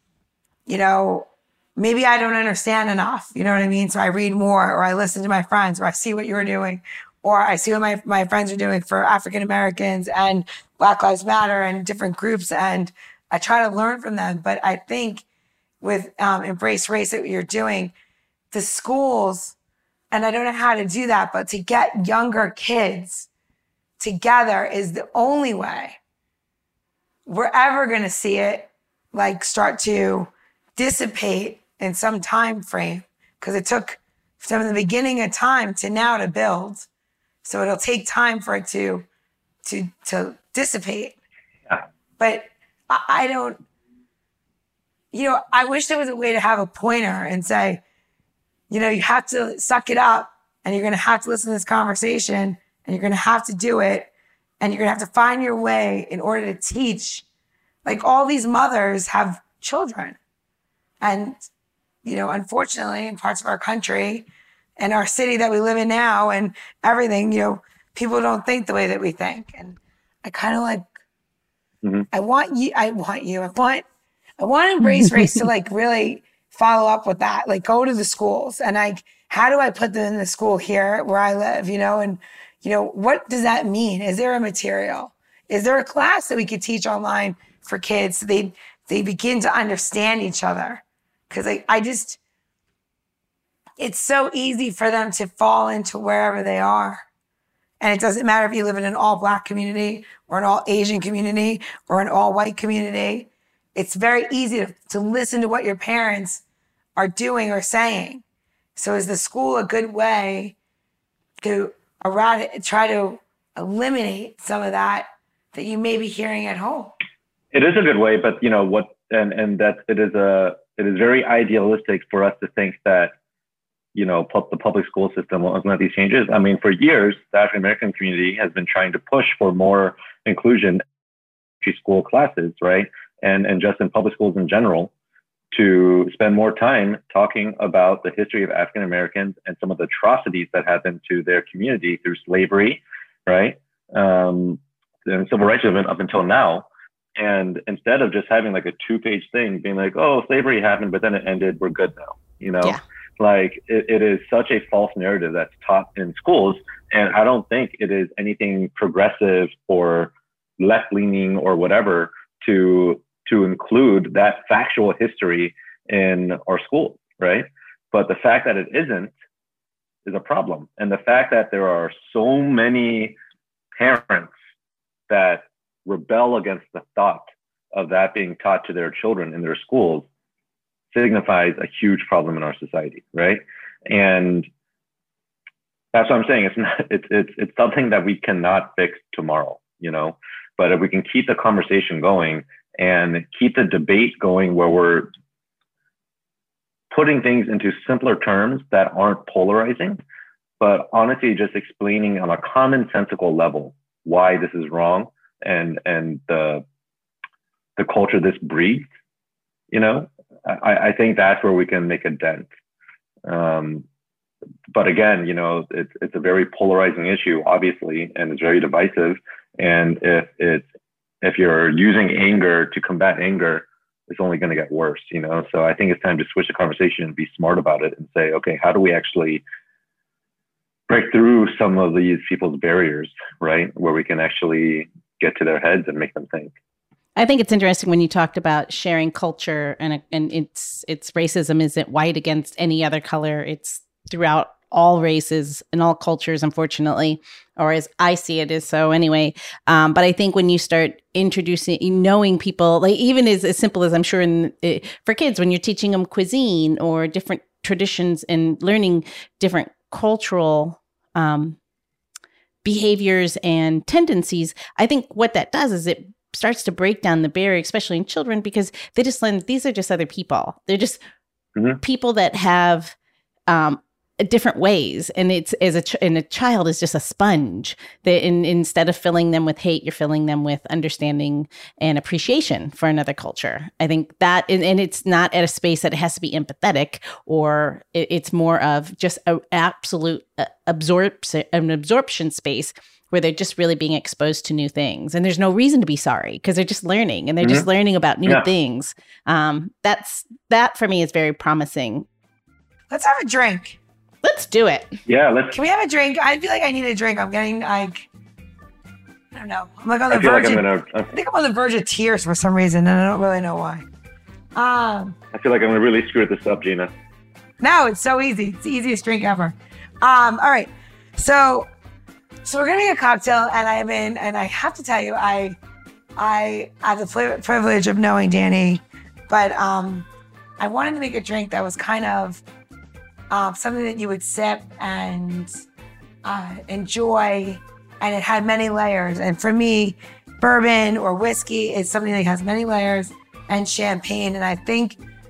you know, maybe I don't understand enough. You know what I mean? So I read more or I listen to my friends or I see what you're doing or I see what my, my friends are doing for African Americans and Black Lives Matter and different groups. And I try to learn from them. But I think with um, EmbraceRace that you're doing, the schools, and I don't know how to do that, but to get younger kids together is the only way we're ever going to see it like start to dissipate in some time frame because it took from the beginning of time to now to build so it'll take time for it to to to dissipate. Yeah. But I, don't you know, I wish there was a way to have a pointer and say, you know, you have to suck it up and you're going to have to listen to this conversation and you're going to have to do it and you're going to have to find your way in order to teach. Like all these mothers have children. And, you know, unfortunately, in parts of our country, and our city that we live in now and everything, you know, people don't think the way that we think. And I kind of like, mm-hmm. I want you, I want you, I want, I want EmbraceRace to like really follow up with that. Like go to the schools and like, how do I put them in the school here where I live, you know? And, you know, what does that mean? Is there a material? Is there a class that we could teach online for kids so they, they begin to understand each other? Cause like, I just, it's so easy for them to fall into wherever they are. And it doesn't matter if you live in an all black community or an all Asian community or an all white community. It's very easy to, to listen to what your parents are doing or saying. So is the school a good way to around try to eliminate some of that that you may be hearing at home? It is a good way, but you know what, and and that it is a it is very idealistic for us to think that you know, the public school system will implement these changes. I mean, for years, the African American community has been trying to push for more inclusion in school classes, right? And, and just in public schools in general to spend more time talking about the history of African Americans and some of the atrocities that happened to their community through slavery, right? Um, and civil rights movement up until now. And instead of just having like a two page thing being like, oh, slavery happened, but then it ended, we're good now, you know? Yeah. Like it, it is such a false narrative that's taught in schools. And I don't think it is anything progressive or left leaning or whatever to to include that factual history in our schools, right? But the fact that it isn't is a problem. And the fact that there are so many parents that rebel against the thought of that being taught to their children in their schools signifies a huge problem in our society, right? And that's what I'm saying. It's not. It's it's it's something that we cannot fix tomorrow. You know, but if we can keep the conversation going and keep the debate going, where we're putting things into simpler terms that aren't polarizing, but honestly, just explaining on a commonsensical level why this is wrong and and the the culture this breeds. You know, I, I think that's where we can make a dent. Um, but again, you know, it's it's a very polarizing issue, obviously, and it's very divisive. And if it's if you're using anger to combat anger, it's only going to get worse, you know. So I think it's time to switch the conversation and be smart about it and say, okay, how do we actually break through some of these people's barriers, right? Where we can actually get to their heads and make them think. I think it's interesting when you talked about sharing culture and and it's it's racism isn't white against any other color. It's throughout all races and all cultures, unfortunately, or as I see it is so anyway. Um, but I think when you start introducing, knowing people, like even as, as simple as I'm sure in, uh, for kids, when you're teaching them cuisine or different traditions and learning different cultural um, behaviors and tendencies, I think what that does is it starts to break down the barrier, especially in children, because they just learn these are just other people. They're just mm-hmm. people that have um, different ways. And it's as a ch- and a child is just a sponge that in, instead of filling them with hate you're filling them with understanding and appreciation for another culture. I think that and, and it's not at a space that it has to be empathetic or it, it's more of just an absolute uh, absorption an absorption space where they're just really being exposed to new things. And there's no reason to be sorry because they're just learning and they're mm-hmm. just learning about new yeah. things. Um, that's that for me is very promising. Let's have a drink Let's do it. Yeah, let's. Can we have a drink? I feel like I need a drink. I'm getting like, I don't know. I'm like on the verge. Like gonna, uh, I think I'm on the verge of tears for some reason, and I don't really know why. Um, I feel like I'm gonna really screw this up, Gina. No, it's so easy. It's the easiest drink ever. Um, all right, so so we're gonna make a cocktail, and I'm in, and I have to tell you, I I have the privilege of knowing Danny, but um, I wanted to make a drink that was kind of uh, something that you would sip and uh, enjoy, and it had many layers. And for me, bourbon or whiskey is something that has many layers, and champagne. And I think